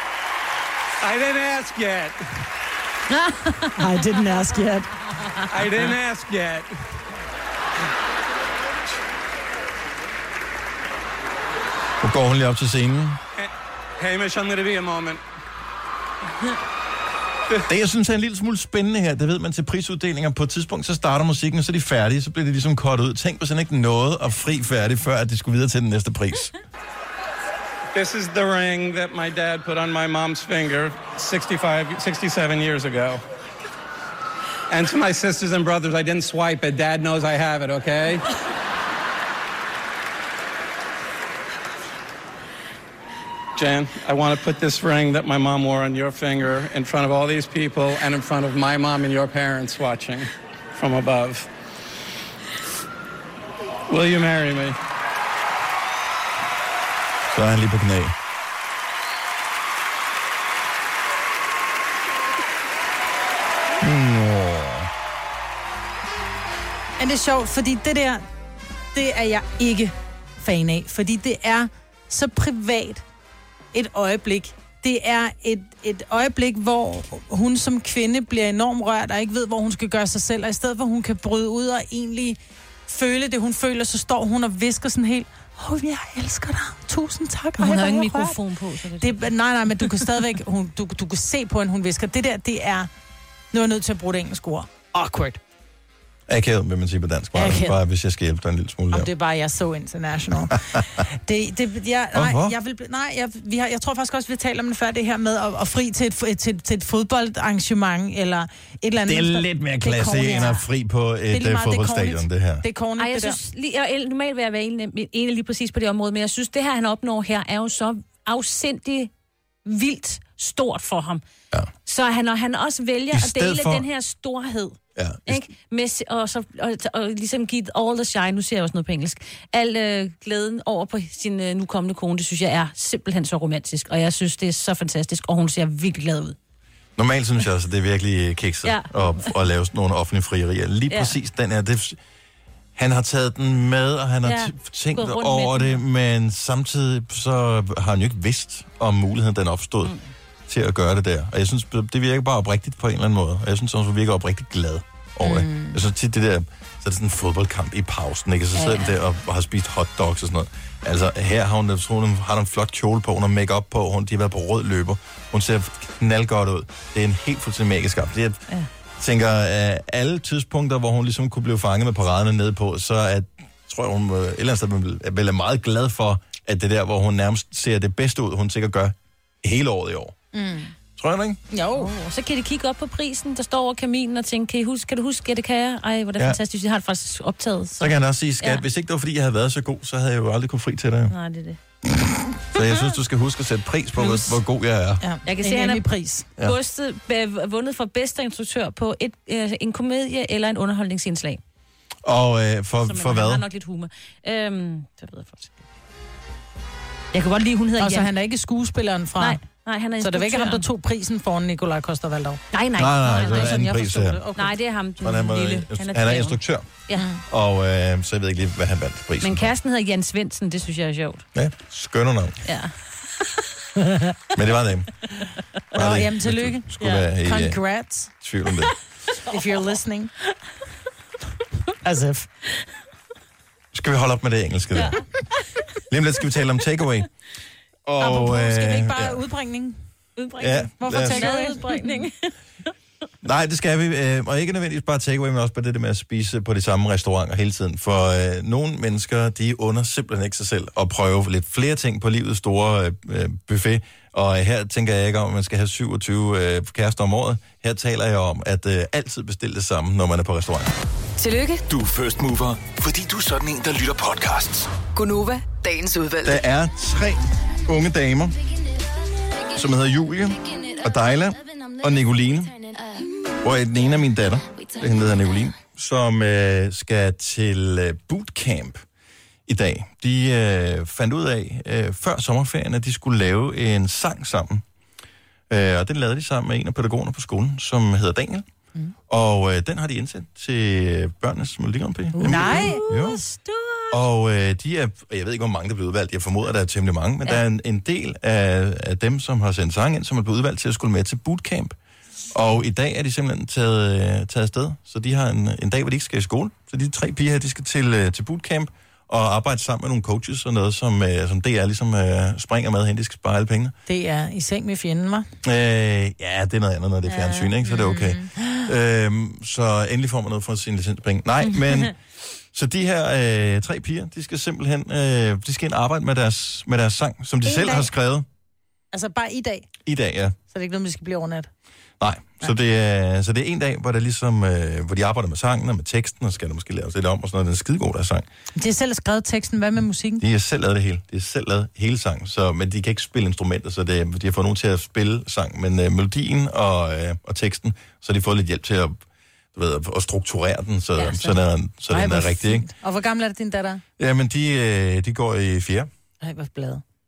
I didn't ask yet. I didn't ask yet. I didn't ask yet. Nu går hun lige op til scenen. Hamish, I'm going to be a moment. Det, jeg synes er en lille smule spændende her, det ved man til prisuddelinger. På et tidspunkt, så starter musikken, og så er de færdige, så bliver det ligesom kort ud. Tænk, hvis han ikke nåede at fri færdig, før at de skulle videre til den næste pris. This is the ring that my dad put on my mom's finger 65, 67 years ago. And to my sisters and brothers, I didn't swipe it. Dad knows I have it, okay? Jan, I want to put this ring that my mom wore on your finger in front of all these people and in front of my mom and your parents watching from above. Will you marry me? Så er han lige på knæ. Nå. Men det er sjovt, fordi det der, det er jeg ikke fan af. Fordi det er så privat et øjeblik. Det er et, et øjeblik, hvor hun som kvinde bliver enormt rørt og ikke ved, hvor hun skal gøre sig selv. Og i stedet for, at hun kan bryde ud og egentlig føle det, hun føler, så står hun og visker sådan helt, åh, oh, jeg elsker dig. Tusind tak. Hun Ej, har jo hvor er ingen jeg rørt." mikrofon på, så det, Det, nej, nej, men du kan stadigvæk, hun, du, du kan se på hende, hun visker. Det der, det er, nu er jeg nødt til at bruge det engelske ord. Awkward. Akavet, vil man sige på dansk. Bare, Akavet. bare hvis jeg skal hjælpe dig en lille smule. Om Der. det er bare, jeg er så international. det, det, jeg, nej, Hvorfor? jeg, vil, bl- nej jeg, vi har, jeg tror faktisk også, vi har talt om det før, det her med at, at fri til et, f- et, til, til et fodboldarrangement, eller et eller andet. Det er lidt mere klasse corny, end at altså. fri på er et lige øh, meget, fodboldstadion, cornigt. det her. Det er corny, Ej, jeg det der. synes, lige, jeg, normalt vil jeg være enig, enig lige præcis på det område, men jeg synes, det her, han opnår her, er jo så afsindig vildt stort for ham. Ja. Så han, og han også vælger I at stedet dele for- for... den her storhed. Ja. Ikke? Med, s- og, så, og, og ligesom give it all the shine, nu siger jeg også noget på engelsk, al øh, glæden over på sin øh, nu kommende kone, det synes jeg er simpelthen så romantisk, og jeg synes, det er så fantastisk, og hun ser virkelig glad ud. Normalt synes jeg også, at det er virkelig øh, kikset Ja. at, at lave sådan nogle offentlige frierier. Lige Ja. præcis den her, det, han har taget den med, og han har Ja, ja, tænkt gået rundt over med det, men samtidig så har han jo ikke vidst, om muligheden den opstod mm. til at gøre det der. Og jeg synes, det virker bare oprigtigt på en eller anden måde. Og jeg synes også, hun virker oprigtigt glad. over det. Mm. Jeg synes tit, det der, så er det sådan en fodboldkamp i pausen, ikke? Og så sidder ja, ja. der og, og har spist hotdogs og sådan noget. Altså, her har hun, jeg tror, hun har en flot kjole på, hun har make-up på, hun, de har været på rød løber. Hun ser knaldgodt ud. Det er en helt fuldstændig magisk kamp. Det er, ja. tænker, øh, alle tidspunkter, hvor hun ligesom kunne blive fanget med paraderne nede på, så er, tror jeg, hun øh, et eller andet sted vil- er vel er meget glad for, at det er der, hvor hun nærmest ser det bedste ud, hun sikkert gør hele året i år. Mm. Tror jeg, ikke? Jo. Oh, så kan de kigge op på prisen, der står over kaminen og tænke, kan, I huske, kan du huske, at det kan jeg? Ej, hvor er det Ja. ja. fantastisk, jeg har det faktisk optaget. Så kan han også sige, skat, ja. Ja. hvis ikke det var, fordi jeg havde været så god, så havde jeg jo aldrig kunne fri til dig. jo." Nej, det er det. Så jeg synes, du skal huske at sætte pris på, hvor, hvor god jeg er. Ja. Jeg En kan se, at han er hemmelig pris. Ja. Bustet, øh, vundet for bedste instruktør på et, øh, en komedie eller en underholdningsindslag. Og øh, for, Så man- for han hvad? har nok lidt humor. Øhm, det ved jeg faktisk ikke. Jeg kan godt lide, hun hedder Og så Jan. han er ikke skuespilleren fra... Nej, nej, han er Så det var ikke ham, der instruktøren. tog prisen foran Nikolaj koster valdau Nej, nej. Nej, nej, det var sådan anden jeg pris, forstod ja. det. Okay. Nej, det er ham, den Han er, lille. han er, han er dværgen. instruktør, Ja. og øh, så jeg ved ikke lige, hvad han vandt prisen. Men kæresten hedder Jan Svendsen, det synes jeg er sjovt. Ja, skønner navn. Ja. Men det var dem. Nå, det- jamen, tillykke. skulle være i, øh, Congrats, Tvivl om det. if you're listening. As if. Skal vi holde op med det engelske der? Ja. Lige om lidt skal vi tale om takeaway. Og, øh, Apropos, øh, skal vi ikke bare ja. udbringning? Udbringning. Ja, Hvorfor lad os- tager jeg udbringning? Nej, det skal vi. øh, Og ikke nødvendigvis bare takeaway, men også bare det der med at spise på de samme restauranter hele tiden. For øh, nogle mennesker, de under simpelthen ikke sig selv at prøve lidt flere ting på livets store øh, øh, buffet. Og her tænker jeg ikke om, at man skal have 27 øh, kærester om året. Her taler jeg om, at øh, altid bestille det samme, når man er på restaurant. Tillykke, Du er first mover, fordi du er sådan en, der lytter podcasts. Gunova, dagens udvalgte. Der er tre unge damer, som hedder Julie og Dejla og Nicoline. Hvor den ene er min datter, den hedder Nicoline, som øh, skal til øh, bootcamp i dag. De øh, fandt ud af øh, før sommerferien, at de skulle lave en sang sammen. Øh, og den lavede de sammen med en af pædagogerne på skolen, som hedder Daniel. Mm. Og øh, den har de indsendt til øh, børnenes Melodi Grand Prix. Uh, Nej. Jo. Og øh, de er, og jeg ved ikke, hvor mange der blev udvalgt. Jeg formoder, der er temmelig mange, men ja. der er en, en del af, af dem, som har sendt sang ind, som er blevet udvalgt til at skulle med til bootcamp. Og i dag er de simpelthen taget, øh, taget afsted, så de har en, en dag, hvor de ikke skal i skole. Så de tre piger her, de skal til, øh, til bootcamp og arbejde sammen med nogle coaches og noget, som, øh, som DR ligesom øh, springer med hen, de skal spare alle pengene. Det er i seng med fjenden, var. Øh, ja, det er noget andet, når det er fjernsyn, ikke? så det er okay. Mm. Øhm, så endelig får man noget for sin licenspenge. Nej, men... Så de her øh, tre piger, de skal simpelthen øh, de skal ind og arbejde med deres, med deres sang, som de En selv dag. har skrevet Altså bare i dag, i dag, ja. så det er ikke noget, vi skal blive overnat. Nej, så det, er, så det er en dag, hvor, der ligesom, øh, hvor de arbejder med sangen og med teksten, og skal der måske laves lidt om, og sådan noget. Den er skidegod, der sang. De har selv skrevet teksten, hvad med musikken? De har selv lavet det hele. De har selv lavet hele sangen, så, men de kan ikke spille instrumenter, så det, er- de har fået nogen til at spille sang, men øh, melodien og, øh, og teksten, så har de fået lidt hjælp til at, du ved, at- at strukturere den, så, ja, så. så, den, er, så Ej, den er hvor rigtig. Ikke? Og hvor gammel er det, din datter? Jamen, de, øh, de går i fjerde. Ej, hvor blad.